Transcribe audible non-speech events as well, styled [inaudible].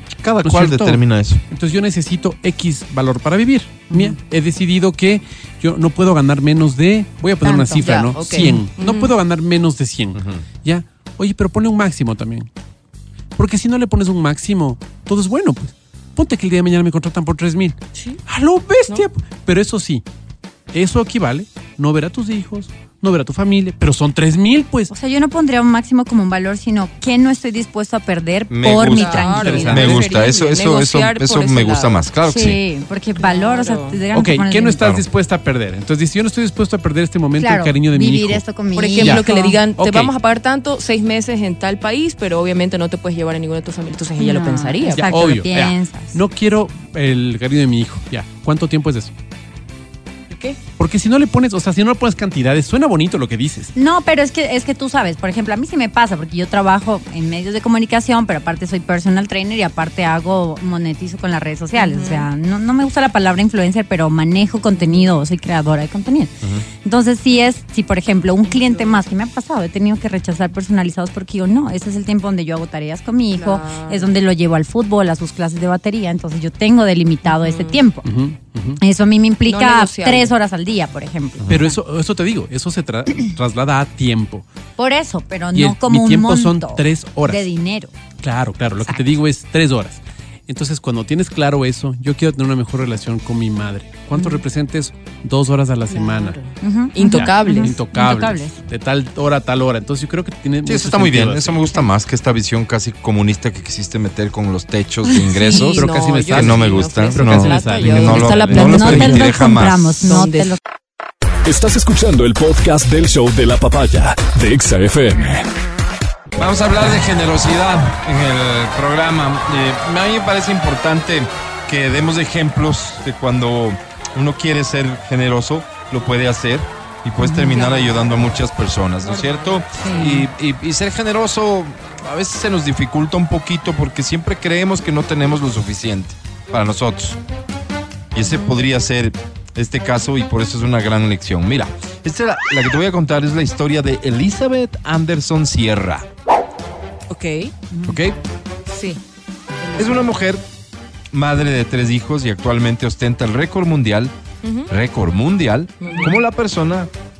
Cada ¿No es cual cierto? determina eso. Entonces yo necesito X valor para vivir. Mira, he decidido que yo no puedo ganar menos de, voy a poner una Tanto. cifra, Ya, ¿no? ok. 100. No Ujú. puedo ganar menos de 100. Ya. Oye, pero pone un máximo también. Porque si no le pones un máximo, todo es bueno, pues. Ponte que el día de mañana me contratan por 3 mil. Sí. A lo bestia. Pero eso sí, eso equivale no ver a tus hijos, no ver a tu familia, pero son 3 mil, pues. O sea, yo no pondría un máximo como un valor, sino que no estoy dispuesto a perder Me por mi gusta. tranquilidad. Claro, Me gusta, preferible eso, eso, eso, negociar eso por ese me gusta lado. más, claro que sí. Sí, porque valor, o sea, Claro. tendríamos Ok, que ponerle ¿qué no límite. estás Claro. dispuesta a perder? Entonces, dice, yo no estoy dispuesto a perder este momento Claro, el cariño de mi vivir este hijo. esto con mi Por hijo. ejemplo, que le digan, Ok. te vamos a pagar tanto, seis meses en tal país, pero obviamente no te puedes llevar a ninguna de tus familias. Entonces ella lo No, pensaría. exacto. Ya, obvio, lo ya. piensas. No quiero el cariño de mi hijo. Ya. ¿Cuánto tiempo es eso? ¿Qué? Porque si no le pones, o sea, si no le pones cantidades, suena bonito lo que dices. No, pero es que, es que tú sabes, por ejemplo, a mí sí me pasa, porque yo trabajo en medios de comunicación, pero aparte soy personal trainer y aparte hago monetizo con las redes sociales. O sea, no, no me gusta la palabra influencer, pero manejo contenido, soy creadora de contenido. Entonces, si es, si por ejemplo, un cliente más que me ha pasado, he tenido que rechazar personalizados porque yo no, ese es el tiempo donde yo hago tareas con mi hijo, Claro. es donde lo llevo al fútbol, a sus clases de batería, entonces yo tengo delimitado ese tiempo. Eso a mí me implica negociable. tres horas al día, por ejemplo. Pero eso, eso te digo, eso se tra- [clears throat] traslada a tiempo. Por eso, pero Y no el- como mi tiempo un son monto tres horas. de dinero. Claro, claro. Lo que te Exacto. digo es tres horas. Entonces, cuando tienes claro eso, yo quiero tener una mejor relación con mi madre. ¿Cuánto representa eso? Dos horas a la semana. Ujú. Intocables. Ya, Intocables. Intocables. De tal hora a tal hora. Entonces, yo creo que tiene. Sí, mucho eso está muy bien. sentido. Eso me gusta más que esta visión casi comunista que quisiste meter con los techos de ingresos. Sí, Pero casi me yo sale. sí, No me yo gusta, ofrezco no. Casi plata, me yo- sale. ¿dónde No lo- está la no lo plata? No te permitiré lo jamás. compramos, no ¿Dónde te lo Estás escuchando el podcast del show de la papaya de Exa FM. Vamos a hablar de generosidad en el programa. Eh, a mí me parece importante que demos ejemplos de cuando uno quiere ser generoso, lo puede hacer y puedes terminar ayudando a muchas personas, ¿no es cierto? Y, y- y ser generoso a veces se nos dificulta un poquito porque siempre creemos que no tenemos lo suficiente para nosotros. Y ese podría ser este caso y por eso es una gran lección. Mira, esta la, la que te voy a contar es la historia de Elizabeth Anderson Sierra. Ok, ¿ok? sí. Es una mujer, madre de tres hijos y actualmente ostenta el récord mundial, Ujú. récord mundial, como la persona